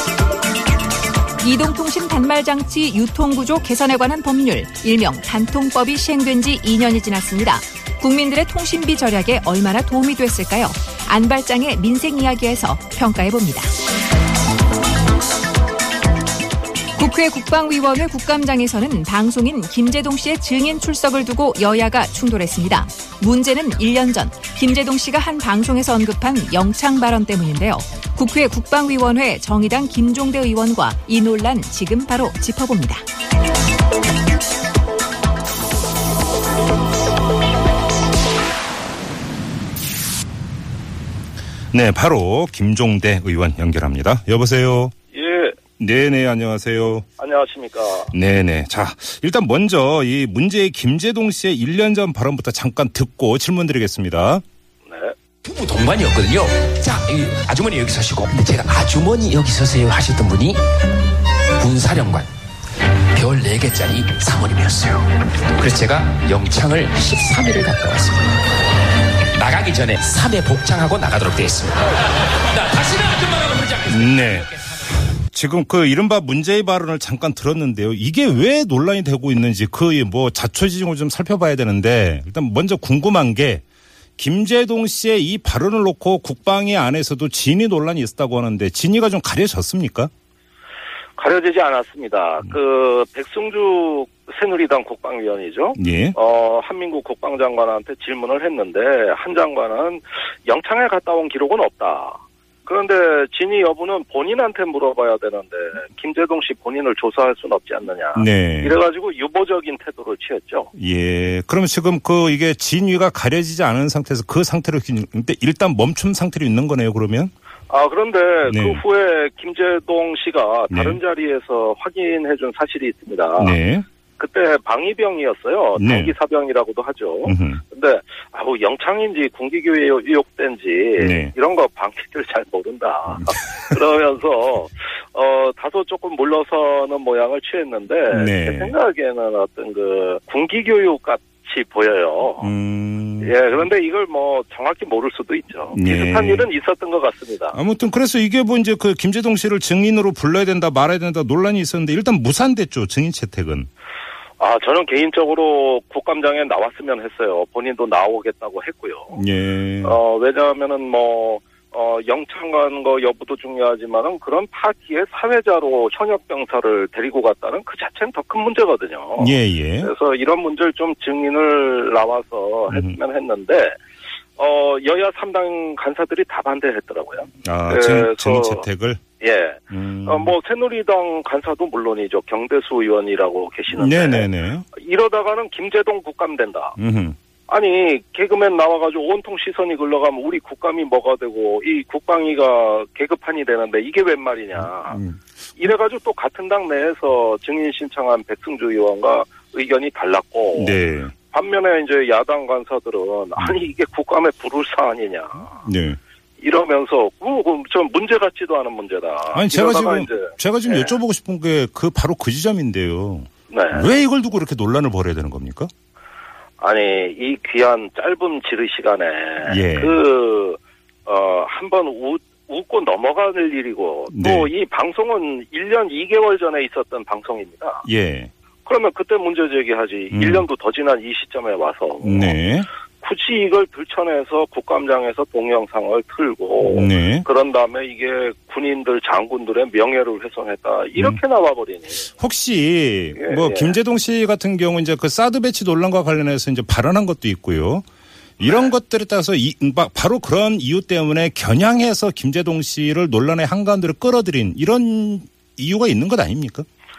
이동통신 단말장치 유통구조 개선에 관한 법률, 일명 단통법이 시행된 지 2년이 지났습니다. 국민들의 통신비 절약에 얼마나 도움이 됐을까요? 안발장의 민생 이야기에서 평가해 봅니다. 국회 국방위원회 국감장에서는 방송인 김재동 씨의 증인 출석을 두고 여야가 충돌했습니다. 문제는 1년 전 김재동 씨가 한 방송에서 언급한 영창 발언 때문인데요. 국회 국방위원회 정의당 김종대 의원과 이 논란 지금 바로 짚어봅니다. 네, 바로 김종대 의원 연결합니다. 여보세요. 예, 네네, 안녕하세요. 안녕하십니까. 네네. 자, 일단 먼저 이 문제의 김재동 씨의 1년 전 발언부터 잠깐 듣고 질문 드리겠습니다. 네. 부부 동반이었거든요. 자, 이 아주머니 여기 서시고, 근데 제가 아주머니 여기 서세요 하셨던 분이 군사령관 별 4개짜리 사모님이었어요. 그래서 제가 영창을 13일을 갔다 왔습니다. 나가기 전에 3회 복장하고 나가도록 되어 있습니다. 나 다시는 아줌마라고 부르지 않겠습니다. 네. 지금 그 이른바 문제의 발언을 잠깐 들었는데요. 이게 왜 논란이 되고 있는지 그 뭐 자초지종을 좀 살펴봐야 되는데 일단 먼저 궁금한 게 김재동 씨의 이 발언을 놓고 국방위 안에서도 진위 논란이 있었다고 하는데 진위가 좀 가려졌습니까? 가려지지 않았습니다. 그, 백승주 새누리당 국방위원이죠. 예. 어, 한민국 국방장관한테 질문을 했는데, 한 장관은 영창에 갔다 온 기록은 없다. 그런데 진위 여부는 본인한테 물어봐야 되는데, 김재동 씨 본인을 조사할 순 없지 않느냐. 네. 이래가지고 유보적인 태도를 취했죠. 예. 그럼 지금 그 이게 진위가 가려지지 않은 상태에서 그 상태로 기- 근데 일단 멈춤 상태로 있는 거네요. 그러면 아, 그런데 네. 그 후에 김재동 씨가 다른 네. 자리에서 확인해준 사실이 있습니다. 네. 그때 방위병이었어요. 네. 단기 사병이라고도 하죠. 음흠. 근데 아우 뭐 영창인지 군기교에 의혹된지 네. 음. 이런 거 방식들 잘 모른다. 그러면서 어 다소 조금 몰라서는 모양을 취했는데 네. 제 생각에는 어떤 그 군기교육 같이 보여요. 음. 예, 그런데 이걸 뭐 정확히 모를 수도 있죠. 네. 비슷한 일은 있었던 것 같습니다. 아무튼 그래서 이게 뭐 이제 그 김재동 씨를 증인으로 불러야 된다 말아야 된다 논란이 있었는데 일단 무산됐죠 증인 채택은. 아, 저는 개인적으로 국감장에 나왔으면 했어요. 본인도 나오겠다고 했고요. 예. 어, 왜냐하면은 뭐, 어, 영창간 거 여부도 중요하지만은 그런 파티의 사회자로 현역병사를 데리고 갔다는 그 자체는 더 큰 문제거든요. 예, 예. 그래서 이런 문제를 좀 증인을 나와서 음. 했으면 했는데, 어, 여야 3당 간사들이 다 반대했더라고요. 아, 예, 그래서- 증, 증인 채택을. 예. 음. 어, 뭐, 새누리당 간사도 물론이죠. 경대수 의원이라고 계시는데. 네네네. 이러다가는 김재동 국감 된다. 음. 아니 개그맨 나와가지고 온통 시선이 굴러가면 우리 국감이 뭐가 되고 이 국방위가 개그판이 되는데 이게 웬 말이냐 음. 이래가지고 또 같은 당 내에서 증인 신청한 백승주 의원과 의견이 달랐고 네. 반면에 이제 야당 간사들은 아니 이게 국감에 부를 사안이냐 네. 이러면서 그좀 문제 같지도 않은 문제다 아니 제가 이러다가 지금 이제, 제가 지금 예. 여쭤보고 싶은 게 그 바로 그 지점인데요. 네. 왜 이걸 두고 이렇게 논란을 벌여야 되는 겁니까? 아니 이 귀한 짧은 지르 시간에 예. 그 어, 한번 웃- 웃고 넘어갈 일이고 네. 또이 방송은 1년 2개월 전에 있었던 방송입니다. 예. 그러면 그때 문제 제기하지 음. 1년도 더 지난 이 시점에 와서 네. 굳이 이걸 들춰내서 국감장에서 동영상을 틀고 네. 그런 다음에 이게 군인들 장군들의 명예를 훼손했다 음. 이렇게 나와버리니 혹시 예, 뭐 예. 김재동 씨 같은 경우 이제 그 사드 배치 논란과 관련해서 이제 발언한 것도 있고요. 네. 이런 것들에 따라서 이, 음, 바- 바로 그런 이유 때문에 겨냥해서 김재동 씨를 논란의 한가운데로 끌어들인 이런 이유가 있는 것 아닙니까?